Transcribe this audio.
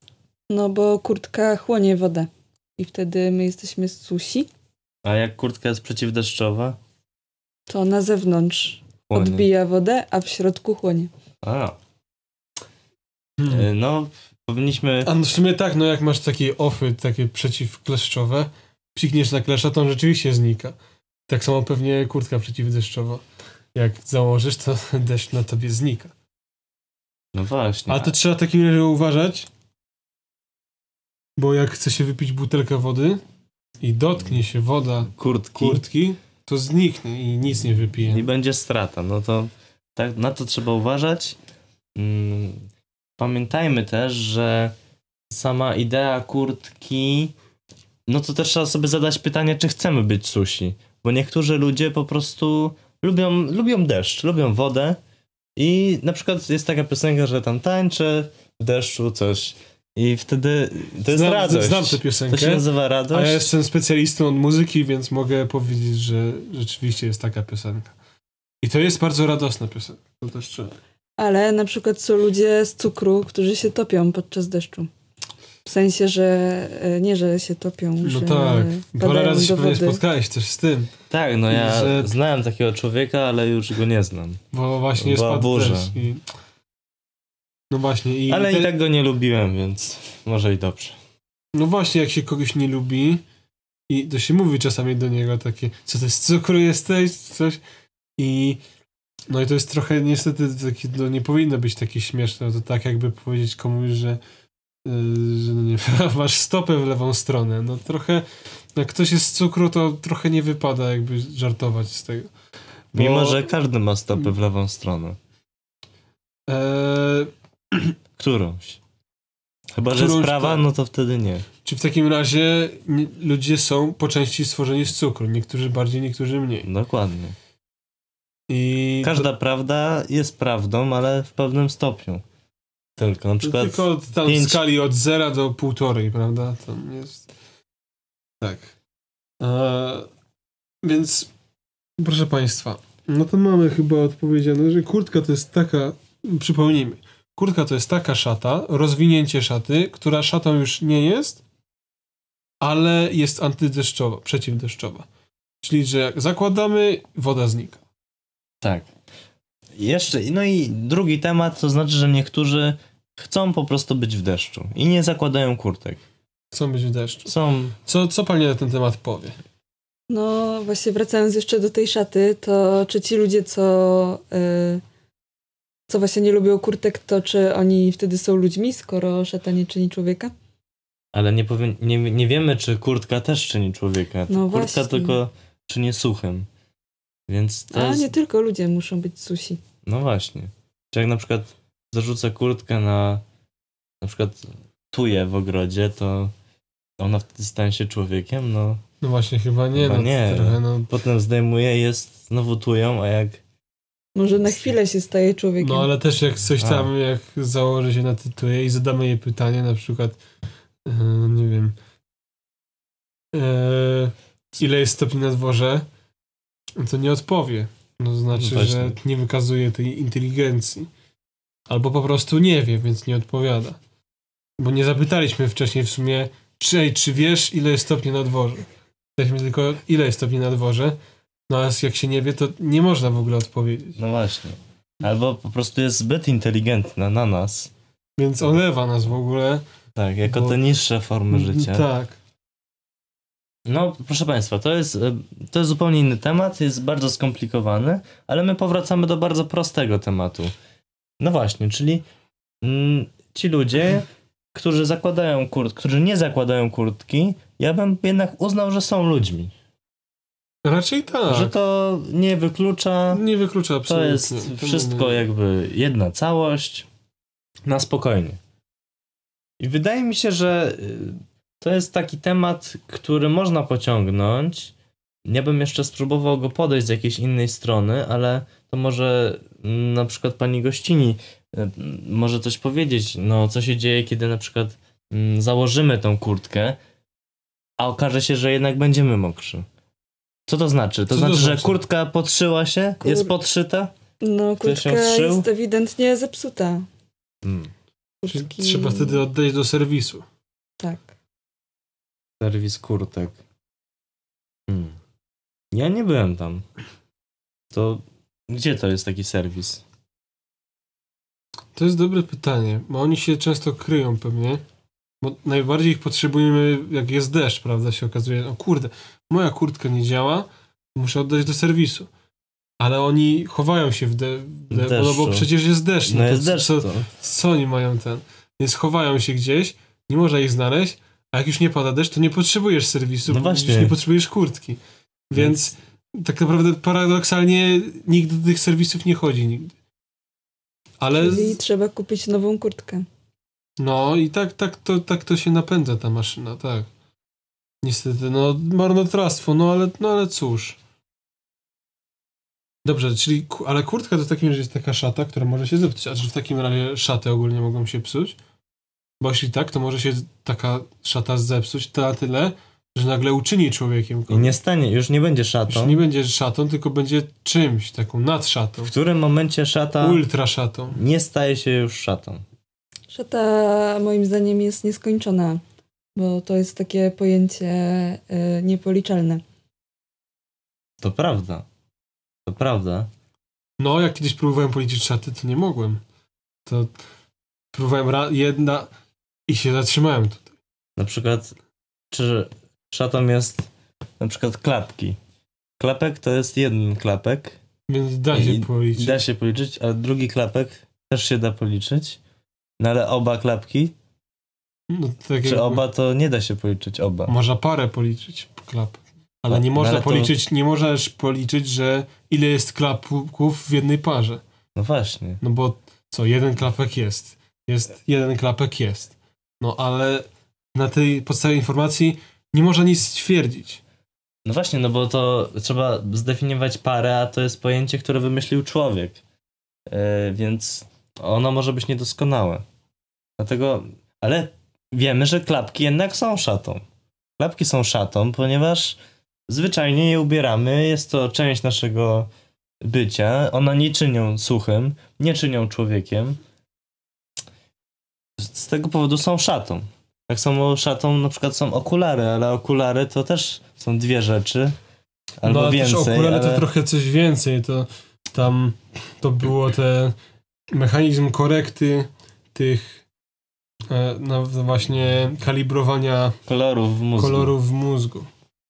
No bo kurtka chłonie wodę. I wtedy my jesteśmy susi, A jak kurtka jest przeciwdeszczowa? to na zewnątrz Płonie. odbija wodę, a w środku chłonie. A, y, no powinniśmy... E, A no w sumie tak, no jak masz takie ofy, takie przeciwkleszczowe, psikniesz na klesza, to on rzeczywiście znika. Tak samo pewnie kurtka przeciwdeszczowa. Jak założysz, to deszcz na tobie znika. No właśnie. Ale to trzeba w takim razie uważać, bo jak chce się wypić butelkę wody i dotknie się woda kurtki. kurtki, to zniknie i nic nie I wypije. będzie strata. No to tak, na to trzeba uważać. Mm, Pamiętajmy też, że sama idea kurtki, no to też trzeba sobie zadać pytanie, czy chcemy być susi. Bo niektórzy ludzie po prostu lubią, lubią deszcz, lubią wodę i na przykład jest taka piosenka, że tam tańczę w deszczu coś i wtedy to jest znam, radość. znam tę to się piosenkę, nazywa a radość. ja jestem specjalistą od muzyki, więc mogę powiedzieć, że rzeczywiście jest taka piosenka. I to jest bardzo radosna piosenka. To też trzeba. Ale na przykład są ludzie z cukru, którzy się topią podczas deszczu. W sensie, że e, nie, że się topią, No że tak, parę padają razy się do pewnie wody. spotkałeś też z tym, Tak, no ja Że- znałem takiego człowieka, ale już go nie znam. bo właśnie Była spadł burza. też. I... No właśnie. I Ale te- i tak go nie lubiłem, więc może i dobrze. No właśnie, jak się kogoś nie lubi i to się mówi czasami do niego takie, co ty z cukru jesteś, coś i no i to jest trochę niestety takie, no nie powinno być takie śmieszne, to tak jakby powiedzieć komuś, że, yy, że no nie wiem, masz stopę w lewą stronę, no trochę, jak ktoś jest z cukru, to trochę nie wypada jakby żartować z tego. Bo- Mimo, że każdy ma stopę w lewą stronę. Eee, Którąś. Chyba, że jest Którąś prawa, tak. no to wtedy nie. czy w takim razie nie, ludzie są po części stworzeni z cukru, niektórzy bardziej, niektórzy mniej. Dokładnie. I to- Każda prawda jest prawdą, ale w pewnym stopniu. Tylko na przykład Tylko od tam pięć- skali od 0 do 1,5, prawda? Tam jest. Tak. E, więc proszę Państwa, no to mamy chyba odpowiedziane, że kurtka to jest taka. Przypomnijmy, kurtka to jest taka szata, rozwinięcie szaty, która szatą już nie jest, ale jest antydeszczowa, przeciwdeszczowa. Czyli, że jak zakładamy, woda znika. Tak. Jeszcze, no i drugi temat, to znaczy, że niektórzy chcą po prostu być w deszczu i nie zakładają kurtek. Chcą być w deszczu. Są Co, co Pani na ten temat powie? No właśnie wracając jeszcze do tej szaty, to czy ci ludzie, co, y, co właśnie nie lubią kurtek, to czy oni wtedy są ludźmi, skoro szata nie czyni człowieka? Ale nie, powie, nie, nie wiemy, czy kurtka też czyni człowieka. No kurtka właśnie. tylko czyni suchym. Więc to A jest... nie tylko ludzie muszą być susi. No właśnie. Czy jak na przykład zarzucę kurtkę na na przykład tuję w ogrodzie, to ona wtedy stanie się człowiekiem, no. No właśnie, chyba nie. Chyba no, to nie. Trochę, no, Potem zdejmuje, jest znowu tują, a jak... Może na chwilę się staje człowiekiem. No ale też jak coś A. tam, jak założy się na tytule i zadamy jej pytanie, na przykład, e, nie wiem, e, ile jest stopni na dworze, to nie odpowie. No to znaczy, No że właśnie. nie wykazuje tej inteligencji. Albo po prostu nie wie, więc nie odpowiada. Bo nie zapytaliśmy wcześniej w sumie, czy, ej, czy wiesz, ile jest stopni na dworze. Pytaliśmy tylko, ile jest stopni na dworze. No a jak się nie wie, to nie można w ogóle odpowiedzieć. No właśnie. Albo po prostu jest zbyt inteligentna na nas. Więc olewa nas w ogóle. Tak, jako Bo- te niższe formy życia. Tak. No, proszę Państwa, to jest, e, to jest zupełnie inny temat, jest bardzo skomplikowany, ale my powracamy do bardzo prostego tematu. No właśnie, czyli mm, ci ludzie, którzy zakładają kurt, którzy nie zakładają kurtki, ja bym jednak uznał, że są ludźmi. Raczej tak. Że to nie wyklucza, Nie wyklucza absolutnie. to jest To wszystko nie- jakby jedna całość. Na spokojnie. I wydaje mi się, że y, to jest taki temat, który można pociągnąć. Ja bym jeszcze spróbował go podejść z jakiejś innej strony, ale to może mm, na przykład pani gościni y, mm, może coś powiedzieć. No, co się dzieje, kiedy na przykład mm, założymy tą kurtkę, a okaże się, że jednak będziemy mokrzy. Co to znaczy? To Co to znaczy, że znaczy? kurtka podszyła się? Kur- Jest podszyta? No, Ktoś ją kurtka zszył? jest ewidentnie zepsuta. Hmm. Czyli Kurtki- Trzeba wtedy oddać do serwisu. Tak. Serwis kurtek. Hmm. Ja nie byłem tam. To gdzie to jest taki serwis? To jest dobre pytanie, bo oni się często kryją pewnie. Bo najbardziej ich potrzebujemy, jak jest deszcz, prawda? Się okazuje, o kurde, moja kurtka nie działa, muszę oddać do serwisu. Ale oni chowają się w, de- w de- bo, Deszczu. bo przecież jest deszcz. No to jest co- deszcz Co, to. co oni mają ten? Więc chowają się gdzieś, nie można ich znaleźć, a jak już nie pada deszcz, to nie potrzebujesz serwisu, No bo właśnie. już nie potrzebujesz kurtki. Więc tak naprawdę paradoksalnie nigdy do tych serwisów nie chodzi nigdy. Ale Czyli trzeba kupić nową kurtkę. no i tak, tak, to, tak to się napędza ta maszyna, tak. Niestety, no marnotrawstwo, no ale, no ale cóż. Dobrze, czyli, ku- ale kurtka to w takim razie jest taka szata, która może się zepsuć. A czy w takim razie szaty ogólnie mogą się psuć? Bo jeśli tak, to może się taka szata zepsuć na tyle, że nagle uczyni człowiekiem I kogoś. nie stanie, już nie będzie szatą. Już nie będzie szatą, tylko będzie czymś, taką nadszatą, W którym momencie szata ultra szatą. nie staje się już szatą. Szata moim zdaniem jest nieskończona, bo to jest takie pojęcie y, niepoliczalne. To prawda. To prawda. No, jak kiedyś próbowałem policzyć szaty, to nie mogłem. To próbowałem ra- jedna i się zatrzymałem tutaj. Na przykład, czy szatą jest na przykład klapki. Klapek to jest jeden klapek, Więc da się I- policzyć. Da się policzyć, a drugi klapek też się da policzyć. No ale oba klapki, no, to tak jakby- czy oba to nie da się policzyć oba. Można parę policzyć klap. No, Ale nie no można ale to- policzyć, nie możesz policzyć, że ile jest klapków w jednej parze. No właśnie. No bo co, jeden klapek jest. Jest, jeden klapek jest. No ale na tej podstawie informacji nie można nic stwierdzić. No właśnie, no bo to trzeba zdefiniować parę, a to jest pojęcie, które wymyślił człowiek. Yy, więc ono może być niedoskonałe. Dlatego, ale wiemy, że klapki jednak są szatą. Klapki są szatą, ponieważ zwyczajnie je ubieramy, jest to część naszego bycia. One nie czynią suchym, nie czynią człowiekiem. Z z tego powodu są szatą. Tak samo szatą na przykład są okulary, ale okulary to też są dwie rzeczy. Albo no, ale więcej. Też okulary ale... to trochę coś więcej. To tam to było te mechanizm korekty tych e, no, właśnie kalibrowania kolorów w mózgu. kolorów w mózgu.